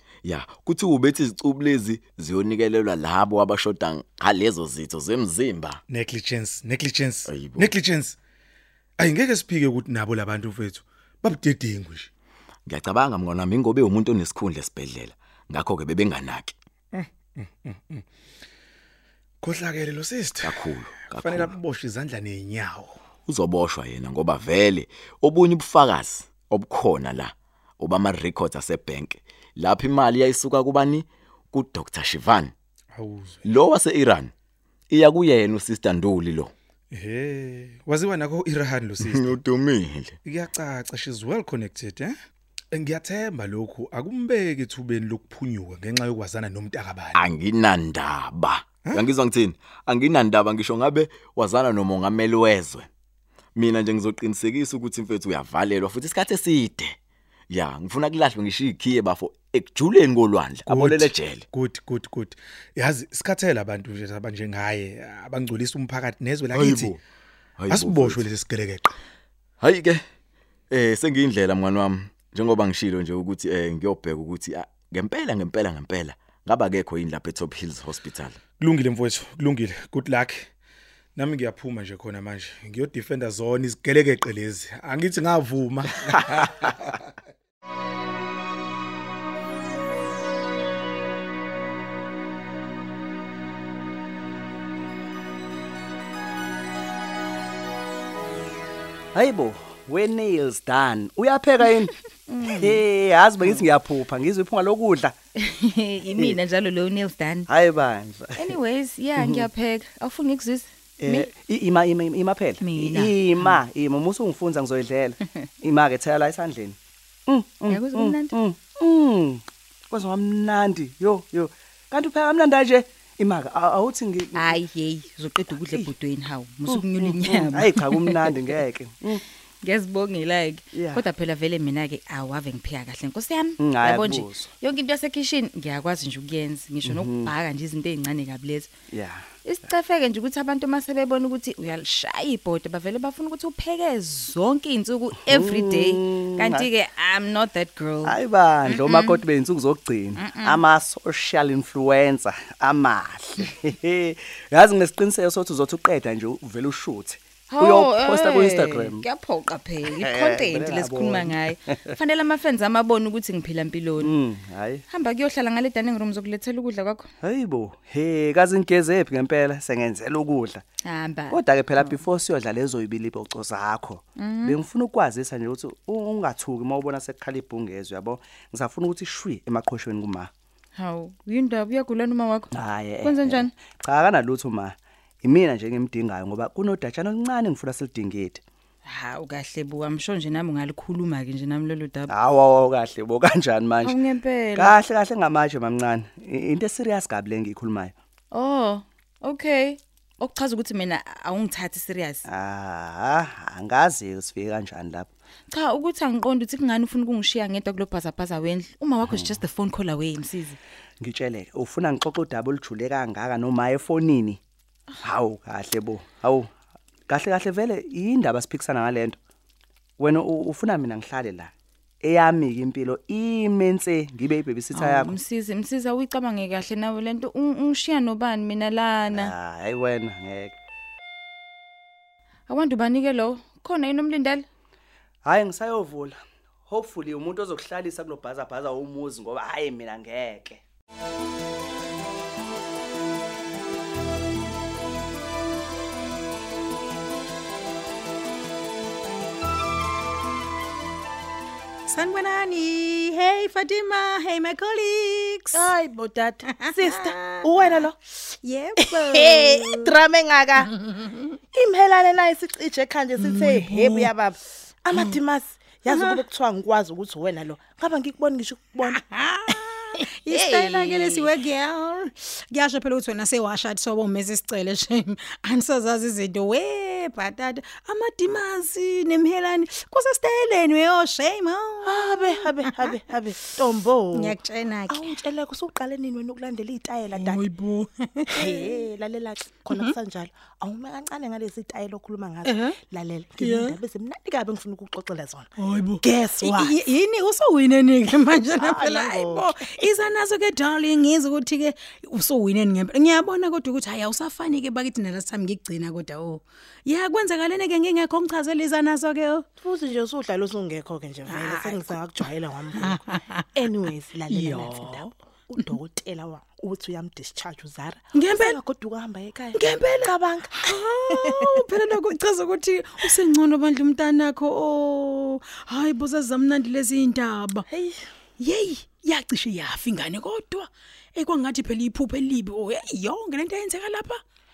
ya kuthi ubethi izicubu lezi ziyonikelelwa labo abashoda ngalezo zitho zemzimba Negligence, negligence, Ayibo. negligence. Ayingeke siphike ukuthi nabo labantu mfowethu babudedengu nje. ngiyacabanga mngani wami ingobe umuntu onesikhundla esibedlela ngakho ke bebenganaki Khohlakele lo sister. kakhulu Kufanele kakhulu aboshwe izandla nenyawo. uzoboshwa yena ngoba vele obunye ubufakazi obukhona la obama records asebank lapho imali yayisuka kubani ku Dr Shivan Awuzwe. lo wase Iran iya kuyena uSister Nduli lo Ehhe. Waziwa nakho Irahan lo sister. udumile Iyacaca she's well connected eh. Ngiyathemba lokhu akumbeki ethubeni lokuphunyuka ngenxa yokwazana nomntakabani. anginandaba uyangizwa ngithini anginandaba ngisho ngabe wazana nomongameli wezwe mina nje ngizoqinisekisa ukuthi mfethu uyavalelwa futhi isikhathi eside ya ngifuna kulahlwe ngisho ikhiye bafo ekujuleni kolwandle abolele ejele Good good good. Yazi sikhathela abantu nje abanjengaye abangcolisa umphakathi nezwe Hayibo. lakithi. Hayibo, Asiboshwe lesi sigelekeqa. hayi ke eh sengiyindlela mngani wami njengoba ngishilo nje ukuthi eh ngiyobheka ukuthi ah, ngempela ngempela ngempela ngaba kekho yini lapha eTop Hills Hospital Kulungile mfowethu, kulungile. Good luck. Nami ngiyaphuma nje khona manje. Ngiyodefender zone izigelekeqe lezi. Angithi ngavuma. Hayibo, we nails done. Uyapheka yini? Mm. Eh, yazi bengithi ngiyaphupha, ngizwe iphunga lokudla. Imina njalo lo Neil Dan. Hayi bandla. Anyways, yeah ngiyapheka. Awufuni ngikuzwise? Mhm. Eh, i- ima ima ima- ima phela. Mina. Mm. I- Ima, ima musu ungifunza ngizoyidlela. Ima ke thela la esandleni. Mm. mm, Yakuzwa mm, kumnandi? mm, Mm. Kwenza ngamnandi. Yo, yo. Kanti upheka kamnandi nje. Ima ke a- awuthi ngi Hayi hey, uzoqeda ukudla ebhodweni hawu. Musukunyula Mm, mm, mm. inyama. Hayi cha kumnandi ngeke. Mm. Ngiyazibongela ke. Yeah. Kodwa phela vele mina ke awave ngipheka kahle Nkosi yami. Mm, hhayi, Yabo nje akubuza. yonke into yasekitchen ngiyakwazi nje ukuyenza. Mhm. Ngisho nokubhaka nje izinto ezincane kabulethe. Yeah. Isicefeke nje ukuthi abantu mase bebona ukuthi uyalishaya ibhodi bavele bafuna ukuthi upheke zonke izinsuku every day. Mm, Kanti ke I'm not that girl. Hayi bandla omakoti beyinsuku zokugcina ama social influencer amahle. Yazi nginesiqiniseko sokuthi uzothi uqeda nje uvela ushuthe. Uyoposta ku Instagram. Kuyaphoqa phela Eh, icontent vele lesikhuluma ngabona. ngayo. Kufanele ama fans amabone ukuthi ngiphila impiloni. Mm, hayi. Hamba kuyohlala ngale dining room zokulethela ukudla kwakho. Hayibo. He, kaze ngigezephi ngempela sengenzela ukudla. Hamba. Kodwa ke phela before siyodla lezo ibilibo oco zakho. Bengifuna ukwazisa nje ukuthi u- ungathuki mawubona sekukhala ibhungezwe yabo. Ngisafuna ukuthi shwi emaqhoshweni kuma. Hawu, yindaba uyagula noma wakho? Hayi. eh, Kwenze njani? Cha kanalutho ma. Imina nje ngimdingayo ngoba kunodatshana oluncane ngifuna silidingide. Hawu kahle bu, amsho nje nami ngalikhuluma ke nje nami lolu daba. Hawa kahle bo kanjani manje? Awu, ngempela. Kahle kahle ngamaje mamncane. I- Into serious kabi le ngiyikhulumayo. Oh, okay. okuchaza ukuthi mina awungithathi serious Ah, angazi usifike kanjani lapho. cha ukuthi angiqonda ukuthi kungani ufuna ukungishiya ngedwa kulo bhazabhaza wendlu uma wakho is just a phone call away msizi Ngitsheleke, ufuna ngixoxe udaba olujule kangaka noma efonini? Hawu kahle bo. Hawu. Kahle kahle vele indaba siphikisana ngalento. Wena u- ufuna mina ngihlale la. Eyami ke impilo imense ngibe ibebisitha Awu, yakho. msizi msizi awuyicabange kahle nawe lento Ung- ungishiya nobani mina lana Ah, hayi wena ngeke. awanti ubanike lo khona yini umlindele Hayi ngisayovula. Hopefully umuntu ozokuhlalisa kulobhaza bhaza umuzi ngoba hayi mina ngeke. Sanibonani. Hey Fatima, hey my colleagues. Hayi bodada. Sister, uwena lo. Yebo. Hey, drama engaka. Imhelane naye sicije ekhanje Mm, sithe oh. hebu yababa. Amadimas, yazi kube kuthiwa ngikwazi ukuthi uwena lo. Ngaba ngikuboni ngisho ukubona. Isitayela ke lesiwe girl. Ngiyasho phela ukuthi wena sewashad sobo umeze sicele shame. Angisazazi izinto we bhatata amadimasi nemhelani kusesitayeleni weyo shame. oh. Habe habe habe habe Tombo. Ngiyakutshena ke. Awungitsheleke usuqale nini wena ukulandela izitayela dad? Hayibo. Hey, lalela ke khona Mm-hmm. kusanjalo. Awume kancane ngalezi izitayela okhuluma Uh-huh. ngazo. Lalela. Ngiyindaba ezimnandi kabi ngifuna ukuxoxela zona. Hayibo. Guess I- what? i- yini usuwine nike manje naphela nangoku. hayibo izanazo ke darling ngizwe ukuthi ke usuwine ngempela ngiyabona kodwa ukuthi hayi awusafani ke bakithi nalesi time ngigcina kodwa o ya kwenzakalene ke ngingekho ngichazele izanazo ke oh. o futhi nje usudlala usungekho ke nje vele Ah, sengisakujwayela ngambuko anyways lalela nathi ndaba udokotela wa uthi uyamdischarge uzara Ngempela? kodwa ukuhamba ekhaya Ngempela? cabanga Hawu, phela lokho kuchaza ukuthi usengcono bandla umntanakho o hayi boza zamnandi lezi indaba hey yeyi yacishe yafa ingane kodwa ekwangathi phela iphuphe libi o yeyi yonke lento eyenzeka lapha